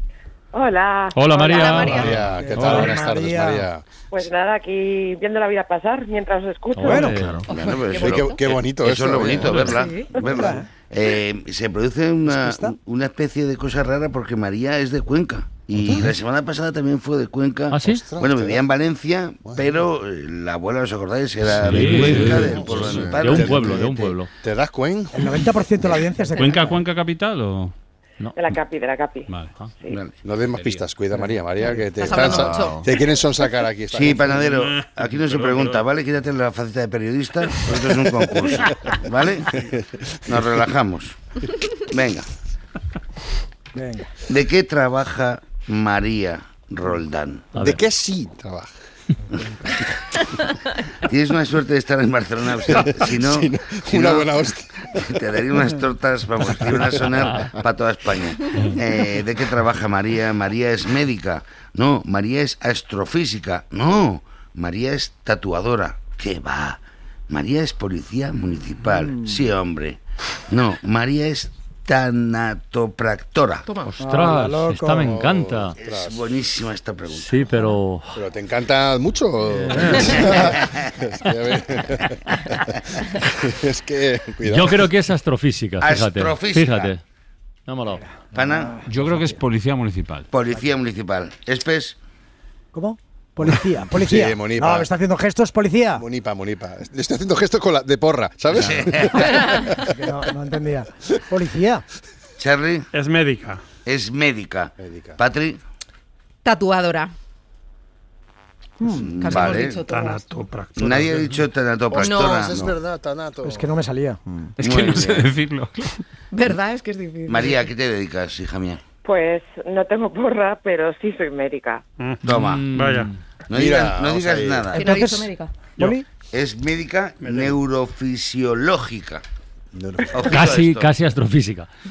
Hola. Hola, María. María, ¿qué tal? Hola, Buenas tardes, María. María. Pues nada, aquí viendo la vida pasar mientras os escucho. Hombre. Bueno, Qué pues bonito. eso- Oye, qué- qué bonito eso. eso, es lo ¿eh? bonito, Hombre, verla. sí. verla. Eh, se produce una, una especie de cosa rara porque María es de Cuenca. Ah, ¿eh? Y la semana pasada también fue de Cuenca. ¿Ah, sí? Bueno, vivía en Valencia, pero eh, la abuela, ¿os acordáis? Era Sí, de Cuenca, sí, del sí, pueblo de sí. mi De padre. un pueblo, de un pueblo. ¿Te das cuenta? El 90% de la audiencia se ¿Cuenca, Cuenca capital o...? De la capi, de la capi. Vale. Vale. No des más pistas, cuida María, María, que te, Estás hablando están- mucho. te quieren sonsacar aquí. esta Sí, gente. panadero, aquí no se pregunta, ¿vale? Quítate la faceta de periodista, porque esto es un concurso, ¿vale? Nos relajamos. Venga. Venga. ¿De qué trabaja María Roldán? A ¿De ver. qué sí trabaja? Tienes una suerte de estar en Barcelona, usted, si no... Si no, si una no, buena hostia. Te daría unas tortas, vamos, te iban a sonar para toda España. Eh, ¿De qué trabaja María? María es médica. No, María es astrofísica. No, María es tatuadora. ¿Qué va? María es policía municipal. Mm. Sí, hombre. No, María es tanatopractora. Toma. Ostras, esta me encanta. Es buenísima esta pregunta. Sí, pero. Pero te encanta mucho. es que, a ver. Es que, cuidado. Yo creo que es astrofísica, fíjate. Astrofísica. Fíjate. No me lo- Pana, Yo creo que es policía municipal. policía municipal. Espes, ¿Cómo? Policía, policía. Sí, Monipa. no, me está haciendo gestos, policía. Monipa, Monipa. Le estoy haciendo gestos con la, de porra, ¿sabes? No, no entendía. Policía. Charlie. Es médica. Es médica. Patri, Tatuadora. casi hemos vale. dicho todas. Tanatopractora. Nadie ha dicho tanatopractora. Ostras, Oh, es no. verdad, Tanato. Es que no me salía. Es que Mm. Muy no sé bien. decirlo. ¿Verdad? Es que es difícil. María, ¿a qué te dedicas, hija mía? Pues no tengo porra, pero sí soy médica. Toma. Mm. Vaya. No Mm. Mira, digas, no vamos digas ahí. nada. ¿Quién ha dicho médica? Yo. Es médica neurofisiológica. Ojito a Casi, esto. casi astrofísica.